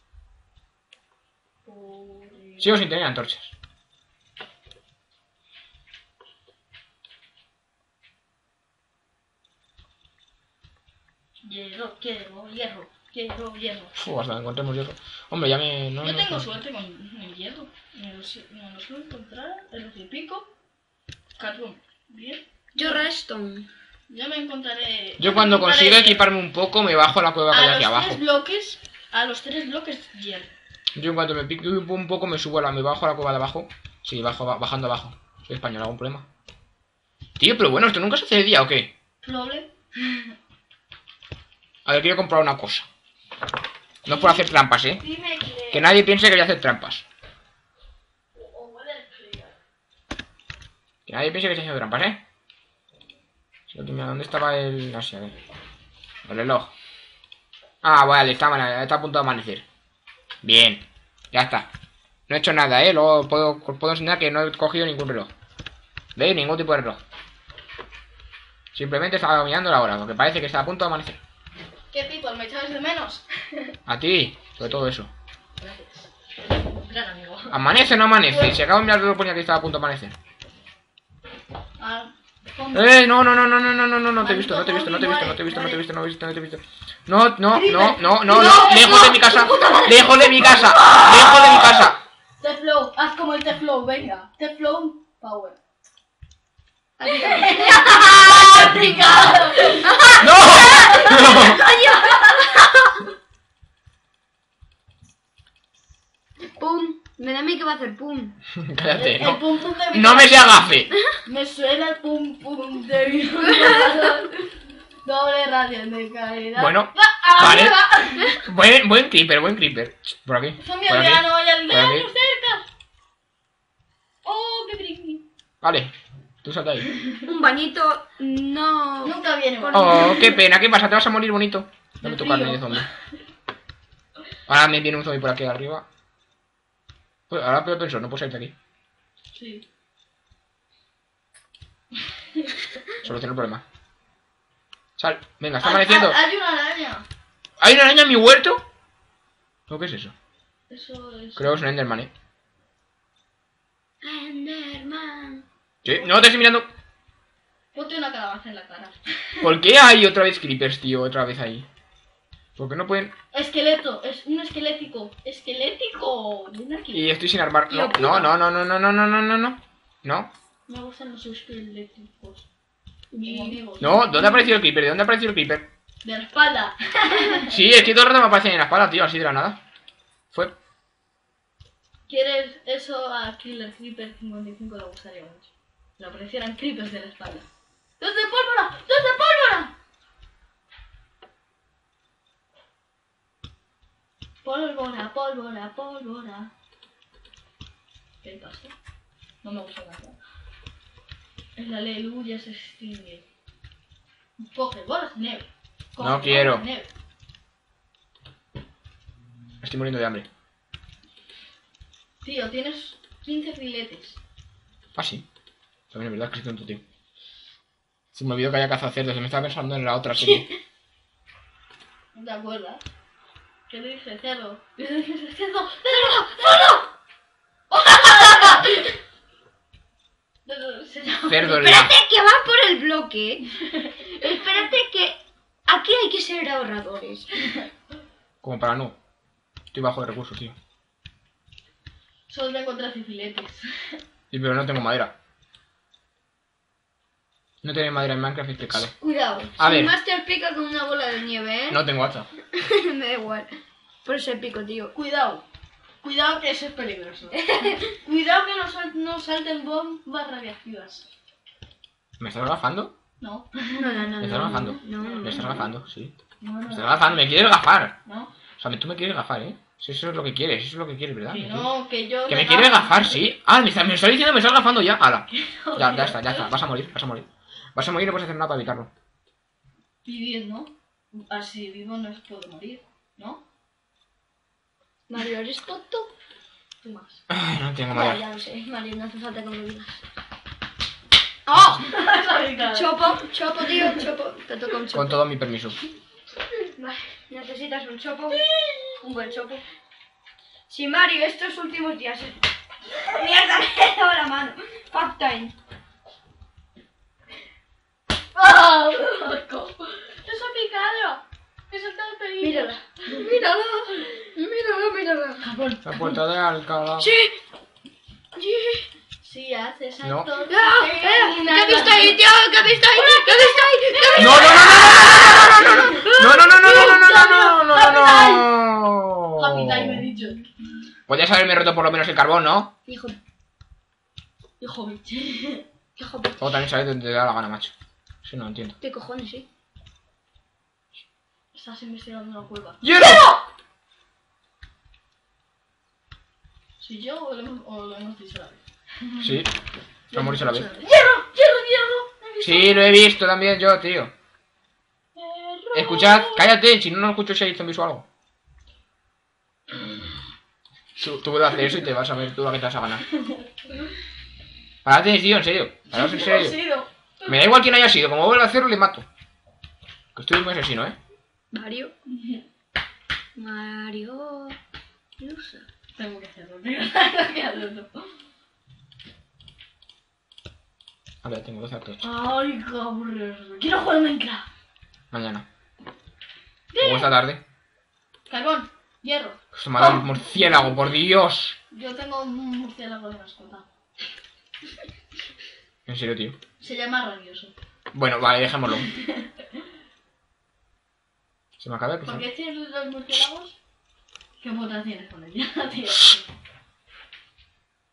Sigo sin tener antorchas. Hierro, quiero hierro, quiero hierro. Uf, hasta que encontremos hierro. Hombre, ya me. No, Yo no, tengo no. suerte con el hierro. Me lo, me lo suelo encontrar en los de pico. Carbón. Bien. Yo redstone. Ya me encontraré. Yo cuando encontraré consiga equiparme un poco, me bajo a la cueva que hay a aquí los abajo. tres bloques. A los tres bloques hierro. Yo en cuanto me pique un poco, me subo a la, me bajo a la cueva de abajo. Sí, bajo, ba- bajando abajo. Soy español, ¿algún problema? Tío, pero bueno, ¿esto nunca se hace de día o qué? Problem. A ver, quiero comprar una cosa. No por hacer trampas, ¿eh? Dime que. Que nadie piense que voy a hacer trampas. Que nadie piense que estoy haciendo trampas, ¿eh? ¿Dónde estaba el...? No sé, a ver. El reloj. Ah, vale, está, está a punto de amanecer. Bien. Ya está. No he hecho nada, ¿eh? Luego puedo, puedo enseñar que no he cogido ningún reloj. ¿Veis? Ningún tipo de reloj. Simplemente estaba mirando la hora, porque parece que está a punto de amanecer. ¿Qué tipo? ¿Me echabas de menos? A ti, sobre todo eso. Gracias. Gran amigo. ¿Amanece o no amanece? Si acabo de mirar el reloj ponía que estaba a punto de amanecer. Ah. Eh, no, no, no, no, no, no, no, no, no te he visto, no te he visto, no te he visto, no te he visto, no te he visto, no te he visto, no te he visto. No, no, no, no, no, no, lejos de mi casa, lejos de mi casa, lejos de mi casa. T-Flow, haz como el T-Flow, venga. T-Flow, power. ¡No! ¡Pum! Me da a mí que va a hacer pum. Cállate, El no. pum pum de mi No me sea gafe. Me suena el pum pum de mi Doble radio de calidad. Bueno, Va, vale. arriba. Buen, buen creeper, buen creeper. Por aquí, Zombie por aquí. aldeano y por aldeano aquí. cerca. Oh, qué brinqui. Vale, tú salta ahí. Un bañito no. Nunca viene. Oh, qué pena, ¿qué pasa? ¿Te vas a morir bonito? Tu carne frío. de zombie. Ahora me viene un zombie por aquí arriba. Pues ahora pero pienso, no puedo salir de aquí. Sí. Soluciona el problema. Sal, venga, está Hay- amaneciendo. Hay, hay una araña. ¿Hay una araña en mi huerto? ¿No qué es eso? Eso es. Creo que es un Enderman, ¿eh? Enderman. Sí, no te estoy mirando. Ponte una calabaza en la cara. ¿Por qué hay otra vez creepers, tío? Otra vez ahí. ¿Por qué no pueden...? Esqueleto, es un esquelético. Esquelético. Ven aquí. Y estoy sin armar... No, no, no, no, no, no, no, no, no, no. No, Me gustan los esqueléticos. No, ¿dónde ha aparecido el creeper? ¿De dónde ha aparecido el creeper? De la espalda. Sí, es que todo el rato me aparecen en la espalda, tío, así de la nada. Fue... ¿Quieres eso a Killer Creeper 55 le gustaría mucho? Le aparecieran creepers de la espalda. ¡Dos de pólvora! ¡Dos de pólvora! Pólvora, pólvora, pólvora. ¿Qué pasa? No me gusta nada. El aleluya se extingue. Coge bolas de nieve. Coge No quiero. nieve. Estoy muriendo de hambre. Tío, tienes 15 filetes. Ah, sí. También es verdad que soy tonto, tío. Se me olvidó que haya caza cerdos. Me estaba pensando en la otra serie. ¿No te acuerdas? ¿Qué le dije? Cerdo. ¿Qué le dije? Cerdo. ¡Cerdo! ¡Cerdo! No, no, la... Espérate que va por el bloque. Espérate que. Aquí hay que ser ahorradores. Como para no. Estoy bajo de recursos, tío. Solo te encuentras filetes. Sí, pero no tengo madera. No tenéis madera en Minecraft es pecado. Cuidado. A si ver. Master pica con una bola de nieve, ¿eh? No tengo hacha. Me da igual. Por eso pico, tío. Cuidado. Cuidado que eso es peligroso. Cuidado que no, sal- no salten bombas radiactivas. ¿Me estás agafando? No. No, no, no. ¿Me estás no, agafando? No, no, ¿Me estás no. agafando? Sí. Me estás agafando, me quieres gafar. No. O sea, tú me quieres gafar, ¿eh? Si eso es lo que quieres, eso es lo que quieres, ¿verdad? Que no, que yo. Que me quieres gafar, sí. Ah, me está, me está diciendo, me estás gafando ya. Hala. No, Ya, ya está, ya está. Vas a morir, vas a morir. Vas a morir y no puedes hacer nada para evitarlo. Vivir, ¿no? Así vivo no puedo morir, ¿no? Mario, ¿eres tonto? Tú más. Ay, no tengo Ya, madera. ya lo sé. Mario, no hace falta que me digas. ¡Oh! Chopo, chopo, tío, chopo. Te toca un chopo. Con todo mi permiso. Vale, necesitas un chopo. Un buen chopo. Si Mario estos últimos días... ¡Mierda! Me he dado la mano. Fuck time. ¡Ah! ¡Asco! ¡Eso ha picado! ¡Eso está de peligro! Mírala. Mírala. Mírala, mírala. La puerta de Alcalá. Sí. Sí. Si haces No. acto... ¡Ah! eh, ¿Qué has visto ahí, tío? ¿Qué has visto ahí? ¿Qué has visto ahí? ¿Qué has visto No, no, no, no, no, no, no, no, no, no, no, no, no, no, no, Happy time, he no. dicho. Podrías haberme roto por lo menos el carbón, ¿no? Hijo, Hijo mío. hijo, O también sabes dónde te da la gana, macho. Eso no entiendo. ¿qué cojones, sí? Estás investigando una cueva. ¡Hierro! ¿Soy yo o lo hemos, o lo hemos dicho la vez? Sí. No morís a la vez. ¡Hierro! ¡Hierro! ¡Hierro! Sí, lo he visto también yo, tío. Escuchad, cállate, si no, no escucho si hay zombies o algo. Tú, tú puedes hacer eso y te vas a ver tú la que te vas a ganar. Párate, tío, en serio. Paraos en serio. sido. Me da igual quién haya sido, como vuelva a hacerlo, le mato. Que estoy muy asesino, ¿eh? Mario. Mario. Lusa. Tengo que hacerlo, tío. Tengo que hacerlo. A ver, tengo 12 actos. Ay, cabrón. Quiero jugar a Minecraft. Mañana. O esta tarde. Carbón, hierro. Se me ha dado el murciélago, por Dios. Yo tengo un murciélago de mascota. En serio, tío. Se llama rabioso. Bueno, vale, dejémoslo. Se me acaba ¿Por qué tienes los murciélagos? ¿Qué botas tienes con ella, tío?